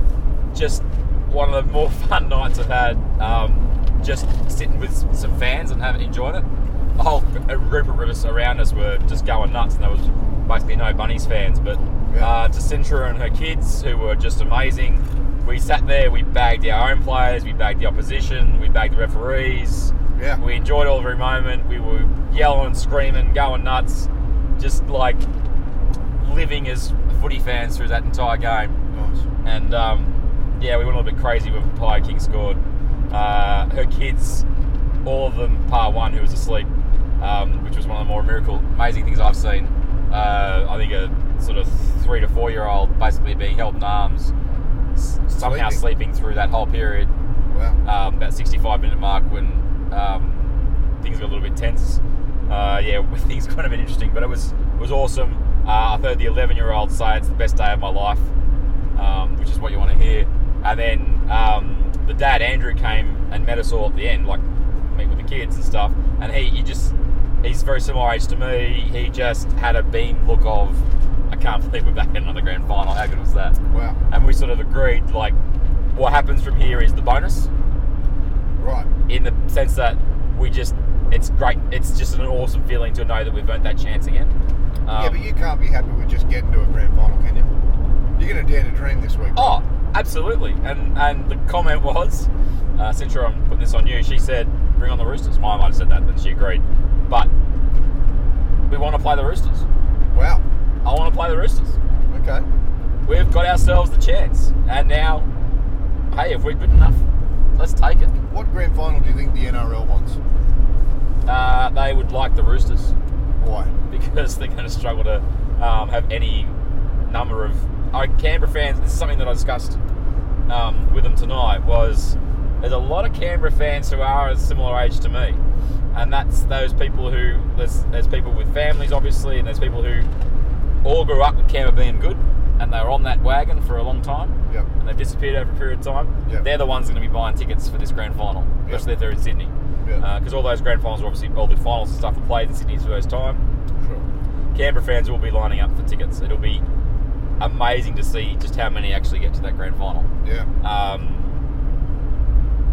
just one of the more fun nights I've had. Um, just sitting with s- some fans and having enjoyed it. The whole g- a group of us around us were just going nuts, and there was basically no Bunnies fans. But Yeah. uh, to Cintra and her kids, who were just amazing. We sat there, we bagged our own players, we bagged the opposition, we bagged the referees. Yeah. We enjoyed all every moment. We were yelling, screaming, going nuts, just like living as footy fans through that entire game. Nice. And um, yeah, we went a little bit crazy when Papaya King scored. Uh, her kids, all of them, par one who was asleep, um, which was one of the more miracle, amazing things I've seen. Uh, I think a sort of three to four year old basically being held in arms, s- somehow sleeping Sleeping. through that whole period Wow. um, about 65 minute mark when um, things got a little bit tense. Uh, yeah, things got a bit interesting, but it was was awesome. Uh, I've heard the 11 year old say it's the best day of my life, um, which is what you want to hear. And then um, the dad Andrew came and met us all at the end, like meet with the kids and stuff. And he, he just he's very similar age to me. He just had a beam look of I can't believe we're back in another grand final. How good was that? Wow. And we sort of agreed like what happens from here is the bonus Right. in the sense that we just it's great. It's just an awesome feeling to know that we've earned that chance again. Um, yeah, but you can't be happy with just getting to a grand final, can you? You're going to dare to dream this week. Oh, absolutely. And and the comment was, uh, since you're on, putting this on you, she said, "Bring on the Roosters." Mine might have said that, but she agreed. But we want to play the Roosters. Wow. I want to play the Roosters. Okay. We've got ourselves the chance, and now, hey, if we're good enough, let's take it. What grand final do you think the NRL wants? Uh, they would like the Roosters Why? because they're going to struggle to um, have any number of. Our Canberra fans, this is something that I discussed um, with them tonight, was there's a lot of Canberra fans who are a similar age to me. And that's those people who, there's, there's people with families, obviously, and there's people who all grew up with Canberra being good, and they were on that wagon for a long time Yep. and they've disappeared over a period of time, Yeah. they're the ones going to be buying tickets for this grand final, Yeah. especially if they're in Sydney. Yeah. Because all those grand finals are obviously, all the finals and stuff were played in Sydney for the first time. Sure. Canberra fans will be lining up for tickets. It'll be amazing to see just how many actually get to that grand final. Yeah. Um,